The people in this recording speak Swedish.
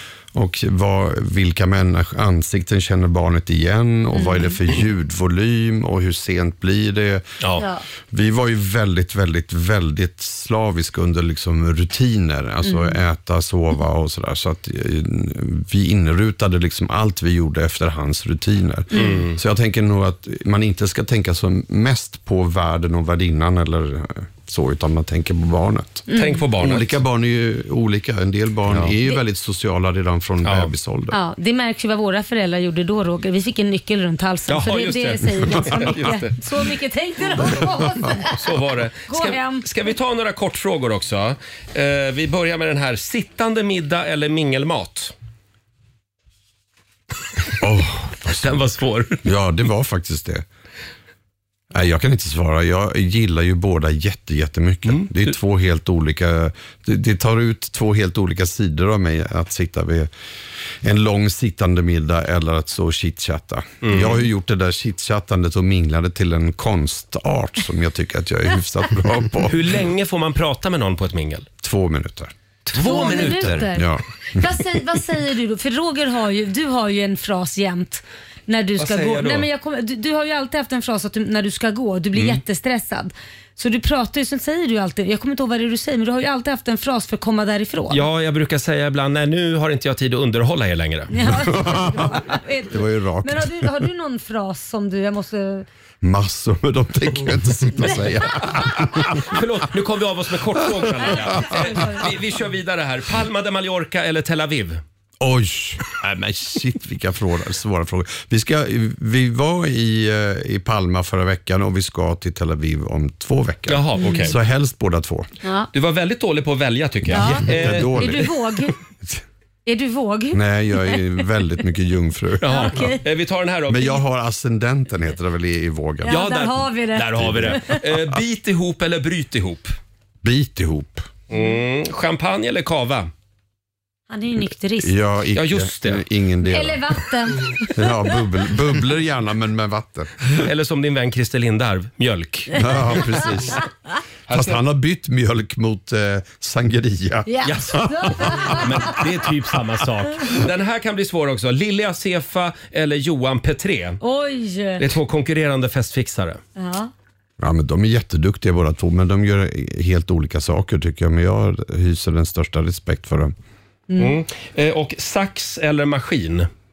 Och vad, vilka människ- ansikten känner barnet igen och vad är det för ljudvolym och hur sent blir det? Ja. Vi var ju väldigt, väldigt, väldigt slaviska under liksom rutiner. Alltså Mm. äta, sova och sådär. Så att eh, vi inrutade liksom allt vi gjorde efter hans rutiner. Mm. Så jag tänker nog att man inte ska tänka som mest på värden och värdinnan eller eh, så, utan man tänker på barnet. Mm. Tänk på barnet. Olika barn är ju olika. En del barn Ja. är ju Det- väldigt sociala redan från bebisålder. Ja, det märks ju vad våra föräldrar gjorde då Roger. Vi fick en nyckel runt halsen. Jaha, så det, just det. det. säger ganska Just mycket. det. Så mycket tänkte de på oss. Så var det. Gå Ska, hem. ska vi ta några kortfrågor också? Eh, vi börjar med den här. Sittande middag eller mingelmat? Oh. Den var svår. Ja, det var faktiskt det. Nej, jag kan inte svara. Jag gillar ju båda jätte, jättemycket. Det är två helt olika... Det, det tar ut två helt olika sidor av mig att sitta vid en lång sittande middag eller att stå och chitchatta. Mm. Jag har ju gjort det där chitchattandet och minglade till en konstart som jag tycker att jag är hyfsat bra på. Hur länge får man prata med någon på ett mingel? Två minuter. Två minuter? Ja. Vad, säger, vad säger du då? För Roger har ju, du har ju en fras jämt. När du Vad ska säger gå. jag då? Nej, men jag kommer- du, du har ju alltid haft en fras att du, när du ska gå, du blir Mm. jättestressad. Så du pratar ju, sen säger du ju alltid, jag kommer inte ihåg vad det är du säger, men du har ju alltid haft en fras för att komma därifrån. Ja, jag brukar säga ibland, nej nu har inte jag tid att underhålla er längre. Det var ju rakt. Men har du, har du någon fras som du, jag måste... Massor, men de tänker jag inte sitta och säga. Förlåt, nu kom vi av oss med kortfrågorna. Laila. Eh, Vi, vi kör vidare här. Palma de Mallorca eller Tel Aviv? Oj, nej men shit vilka frågor, svåra frågor. Vi, ska, vi var i, eh, i Palma förra veckan och vi ska till Tel Aviv om två veckor. Jaha, Mm. okej. Så helst båda två. Ja. Du var väldigt dålig på att välja tycker jag. Ja. Jättedålig. Är Eh, du våg? Är du våg? Nej, jag är väldigt mycket jungfru. Ja, okej. Eh, Vi tar den här då. Men jag har ascendenten heter det väl i, i vågen? Ja, Ja, där där- har vi det. Där har vi det. Eh, bit ihop eller bryt ihop? Bit ihop. Mm. Champagne eller kava? Han är ju nykterist. Jag, icke, Ja, just det. Ingen del. Eller vatten. Ja, bubbel, bubblor gärna men med vatten. Eller som din vän Christer Lindarw, mjölk. Ja, precis. Fast han har bytt mjölk mot eh, sangria. Ja. Jaså? Men det är typ samma sak. Den här kan bli svår också. Lilja Sefa eller Johan Petré. Oj! Det är två konkurrerande festfixare. Ja. Ja, men de är jätteduktiga båda två, men de gör helt olika saker tycker jag. Men jag hyser den största respekt för dem. Mm. Eh, och sax eller maskin?